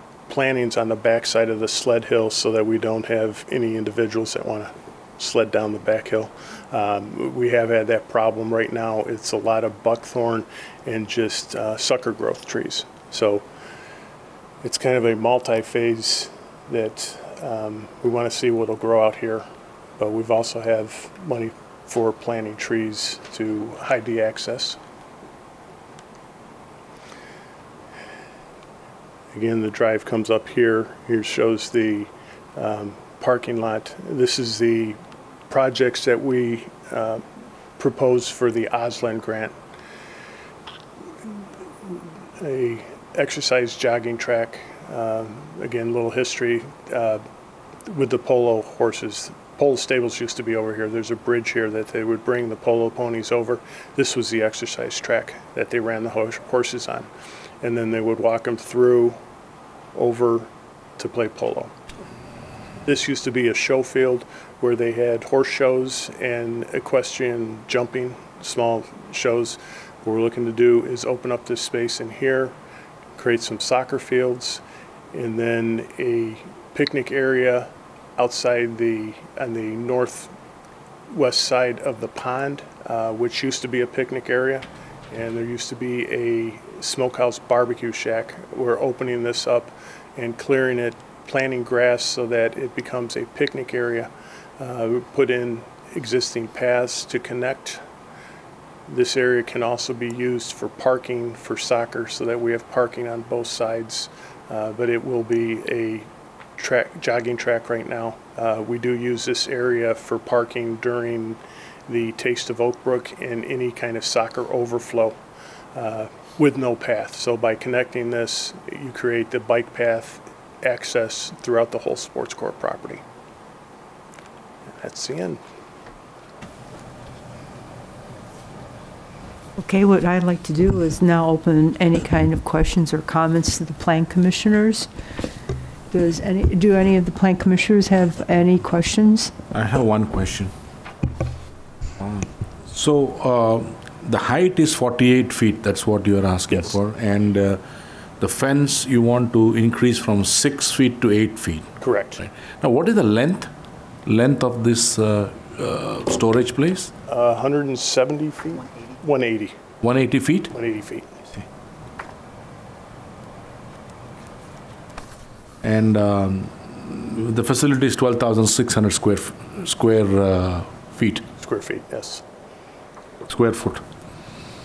plantings on the backside of the sled hill so that we don't have any individuals that want to sled down the back hill. Um, We have had that problem right now. It's a lot of buckthorn and just uh, sucker growth trees. So it's kind of a multi-phase that um, we want to see what'll grow out here, but we've also have money for planting trees to hide the access. Again, the drive comes up here. Here shows the um, parking lot. This is the projects that we uh, proposed for the OSLAD grant. A exercise jogging track. Um, Again, little history uh, with the polo horses. Polo stables used to be over here. There's a bridge here that they would bring the polo ponies over. This was the exercise track that they ran the horse- horses on. And then they would walk them through over to play polo. This used to be a show field where they had horse shows and equestrian jumping, small shows. What we're looking to do is open up this space in here, create some soccer fields, and then a picnic area outside the, on the northwest side of the pond, uh, which used to be a picnic area. And there used to be a smokehouse barbecue shack. We're opening this up and clearing it, planting grass so that it becomes a picnic area. Uh, we put in existing paths to connect. This area can also be used for parking for soccer so that we have parking on both sides. Uh, but it will be a track, jogging track right now. Uh, We do use this area for parking during the Taste of Oak Brook and any kind of soccer overflow uh, with no path. So by connecting this, you create the bike path access throughout the whole sports core property. That's the end. Okay, what I'd like to do is now open any kind of questions or comments to the plan commissioners. Does any, do any of the plan commissioners have any questions? I have one question. Um, So, uh, the height is 48 feet, that's what you are asking Yes. for? And uh, the fence, you want to increase from six feet to eight feet? Correct. right? Now, what is the length, length of this uh, uh, storage place? Uh, 170 feet? 180, 180 feet? 180 feet. And um, the facility is 12,600 square, square uh, feet, Square feet, yes. square foot.